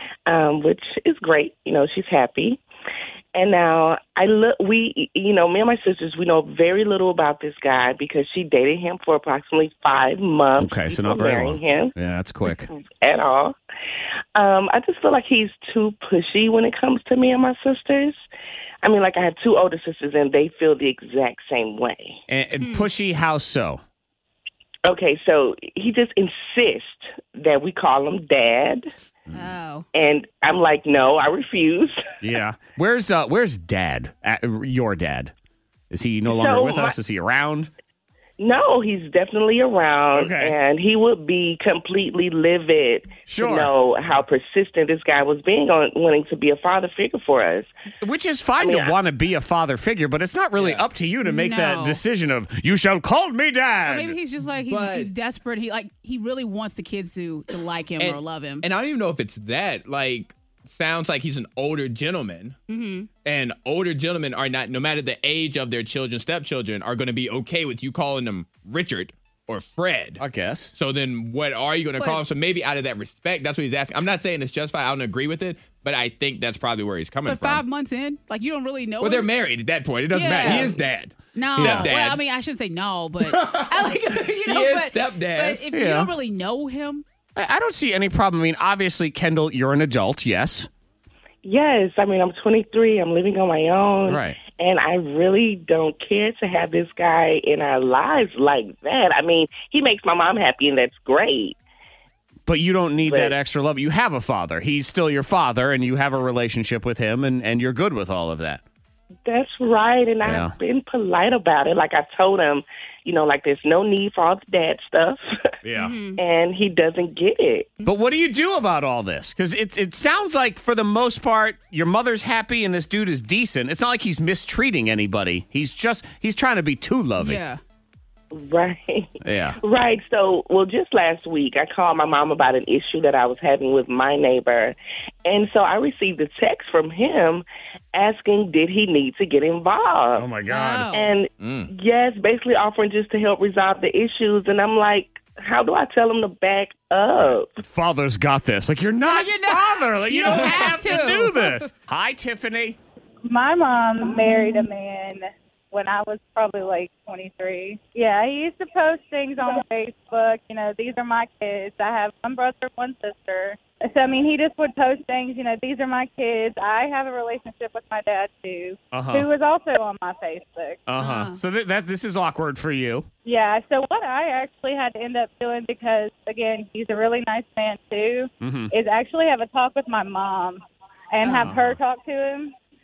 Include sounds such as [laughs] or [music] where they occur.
um, which is great. You know, she's happy. And now I look, we, you know, me and my sisters, we know very little about this guy because she dated him for approximately five months. Okay, so before not very long. marrying him Yeah, that's quick. at all. Um, I just feel like he's too pushy when it comes to me and my sisters. I mean, like I have two older sisters and they feel the exact same way. And, Hmm. and pushy, how so? Okay, so he just insists that we call him dad, Oh. and I'm like, no, I refuse. [laughs] Yeah. Where's uh where's dad? Uh, your dad? Is he no longer So with my- us? Is he around? No, he's definitely around, Okay. and he would be completely livid Sure. to know how persistent this guy was being on wanting to be a father figure for us. Which is fine mean, to I- want to be a father figure, but it's not really up to you to make that No. decision of you shall call me dad. Maybe he's just like he's, But- he's desperate. He like he really wants the kids to to like him or love him. And I don't even know if it's that. Like, sounds like he's an older gentleman. Mm-hmm. And older gentlemen are not, no matter the age of their children, stepchildren, are going to be okay with you calling them Richard or Fred. I guess. So then what are you going to call him? So maybe out of that respect, that's what he's asking. I'm not saying it's justified. I don't agree with it, but I think that's probably where he's coming but from. five months in, like you don't really know. well, they're him. married at that point. It doesn't matter. He Yeah. is dad. No, Stepdad. well, I mean, I shouldn't say [laughs] no, but I like, [laughs] you know, He is but, stepdad. But if Yeah. you don't really know him, I, I don't see any problem. I mean, obviously, Kendall, you're an adult, yes. Yes, I mean, I'm 23, I'm living on my own, Right. and I really don't care to have this guy in our lives like that. I mean, he makes my mom happy, and that's great. But you don't need that Right. extra love. You have a father. He's still your father, and you have a relationship with him, and, and you're good with all of that. That's right, and Yeah. I've been polite about it. Like I told him, you know, like there's no need for all the dad stuff, [laughs] Yeah. Mm-hmm. and he doesn't get it. [laughs] But what do you do about all this? Because it, it sounds like, for the most part, your mother's happy and this dude is decent. It's not like he's mistreating anybody. He's just, he's trying to be too loving. yeah, Right. Yeah. Right. So, well, just last week, I called my mom about an issue that I was having with my neighbor. And so I received a text from him asking, did he need to get involved? my God. Wow. And yes, basically offering just to help resolve the issues. And I'm like, how do I tell him to back up? Father's got this. Like, you're not No, you're not. father. Like, you, don't, have to. to. do [laughs] this. Hi, Tiffany. My mom married a man when I was probably like 23. Yeah, he used to post things on Facebook. You know, these are my kids. I have one brother, one sister. So, I mean, he just would post things, you know, these are my kids. I have a relationship with my dad, too, Uh-huh. who was also on my Facebook. Uh huh. Uh-huh. So th- that this is awkward for you. Yeah, so what I actually had to end up doing because again, he's a really nice man too, is actually have a talk with my mom and have her talk to him